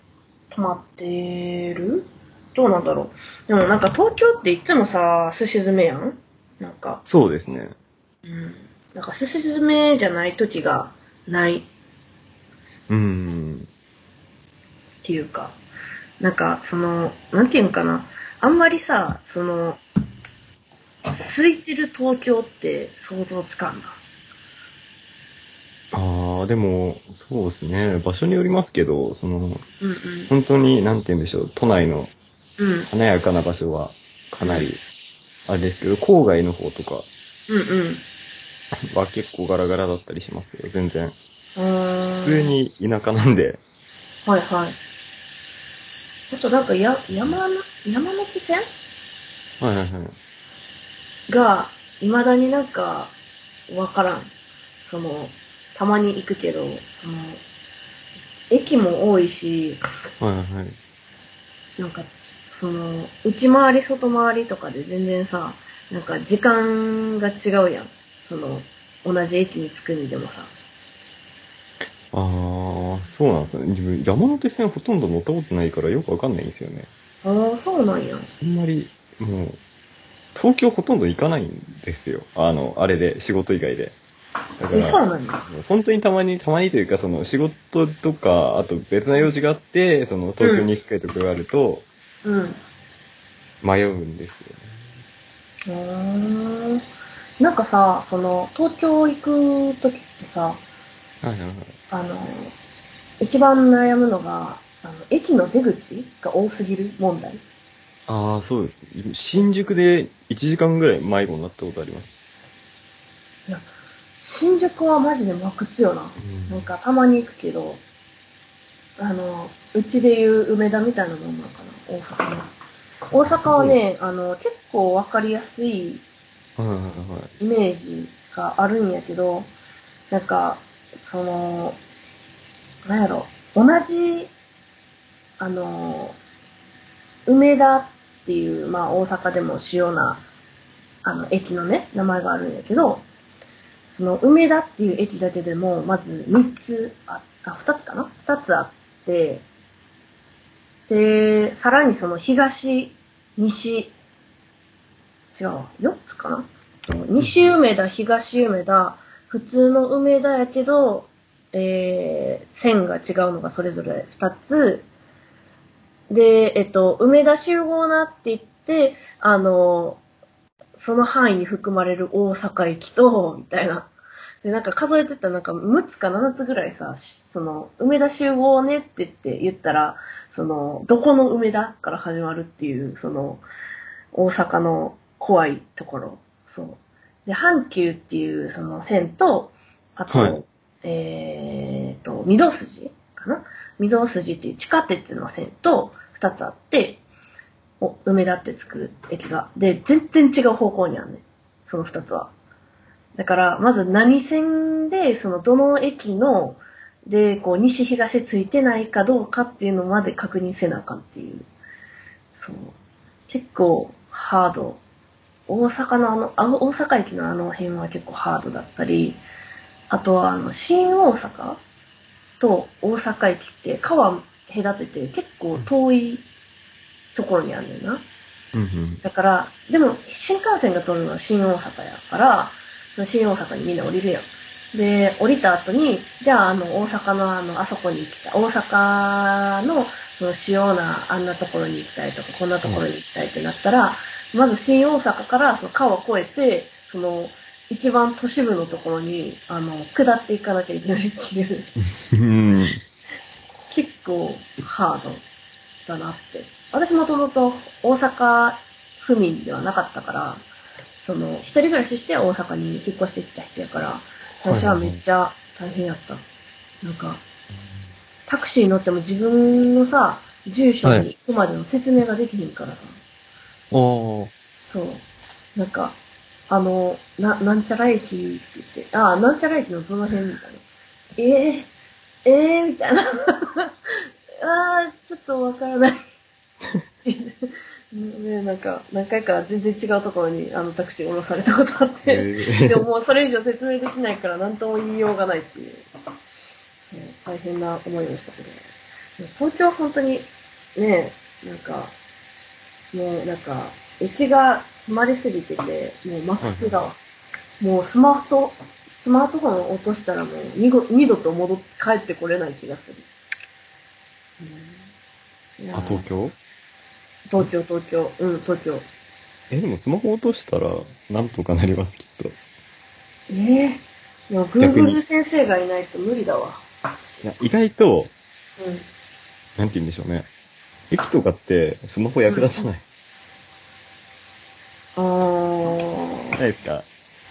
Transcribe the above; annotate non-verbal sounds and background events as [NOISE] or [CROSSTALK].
止まってるどうなんだろう。でもなんか東京っていつもさ、すし詰めやんなんか、そうですね。うん。なんかすし詰めじゃない時がない。うん。っていうか、なんか、その、なんていうのかな、あんまりさ、その、空いてる東京って想像つかんな。ああ、でも、そうですね。場所によりますけど、その、うんうん。本当に、なんて言うんでしょう、都内のうん。華やかな場所は、かなり、あれですけど、郊外の方とか、 [LAUGHS] うんうん。は結構ガラガラだったりしますけど、全然。うーん普通。に田舎なんで、はいはい。あとなんかや、山の、山手線はいはいはい。が、未だになんか、わからん。その、たまに行くけど、その、駅も多いし、はいはいはい。なんか、その、内回り外回りとかで全然さ、なんか時間が違うやん。その、同じ駅に着くにでもさ。ああ、そうなんですね。自分、山手線ほとんど乗ったことないからよくわかんないんですよね。ああ、そうなんや。あんまり、もう、東京ほとんど行かないんですよ。あの、あれで、仕事以外で。だかえ、そうら、なんや。本当にたまに、たまにというか、その、仕事とか、あと別な用事があって、その、東京に行く機会とかがあると、うん。迷うんですよね。うーん。なんかさ、その、東京行くときってさ、はいはいはい。あの、一番悩むのが、あの、駅の出口が多すぎる問題。ああ、そうですね。新宿で1時間ぐらい迷子になったことあります。新宿はマジで真靴よな。なんかたまに行くけど、あの、うちでいう梅田みたいなもんなのかな、大阪の。大阪はね、あの、結構わかりやすいはいはいはい。イメージがあるんやけど、なんか、その、なんやろ、同じ、あの、梅田っていう、まあ大阪でも主要な、あの、駅のね、名前があるんやけど、その梅田っていう駅だけでも、まず3つあ、あ、2つかな ?2 つあって、で、さらにその東、西、違うわ、4つかな西梅田、東梅田、普通の梅田やけど、えー、線が違うのがそれぞれ2つ、で、えっと、梅田集合なって言って、あの、その範囲に含まれる大阪駅と、みたいな。で、なんか数えてたらなんか6つか7つぐらいさ、しその、梅田集合ねって言って言ったら、その、どこの梅田から始まるっていう、その、大阪の怖いところ。そう。で、阪急っていうその線と、あと、はいえーと、御堂筋かな御堂筋っていう地下鉄の線と2つあって、お梅田ってつく駅が。で、全然違う方向にあるね。その2つは。だから、まず何線で、そのどの駅の、で、こう、西東ついてないかどうかっていうのまで確認せなあかんっていう。そう。結構、ハード。大阪のあの、あ大阪駅のあの辺は結構ハードだったり、あとは、あの、新大阪と大阪駅って川隔てて結構遠いところにあるんだよな。うんうん。だから、でも、新幹線が通るのは新大阪やから、新大阪にみんな降りるやん。で、降りた後に、じゃあ、あの、大阪のあの、あそこに行きたい。大阪の、その、主要なあんなところに行きたいとか、こんなところに行きたいってなったら、まず新大阪から、その、川を越えて、その、一番都市部のところに、あの、下っていかなきゃいけないっていう、うん。結構、ハードだなって。私もともと大阪府民ではなかったから、その、一人暮らしして大阪に引っ越してきた人やから、最初はめっちゃ大変やった。なんか、タクシー乗っても自分のさ、住所に行くまでの説明ができへんからさ、ああ。そう。なんか、あの、な、なんちゃら駅って言って、ああ、なんちゃら駅のどの辺みたいな。えー、えー、みたいな。 [LAUGHS] ああ、ちょっとわからない。 [LAUGHS] ね、なんか、何回か全然違うところにあのタクシー降ろされたことあって。え [LAUGHS] でももうそれ以上説明できないから何とも言いようがないっていう、そう大変な思いをしたけど、東京は本当にね、なんか、もうなんか、駅が詰まりすぎてて、もう真っ二が、もうスマート、スマートフォンを落としたらもう二度二度と戻って帰ってこれない気がする。うんいやあ、東京東京、東京、うん、東京。え、でもスマホ落としたら、なんとかなります、きっと。ええいや、逆に Google 先生がいないと無理だわ。私いや、意外と、うん。なんて言うんでしょうね。駅とかって、スマホ役立たない。あないですか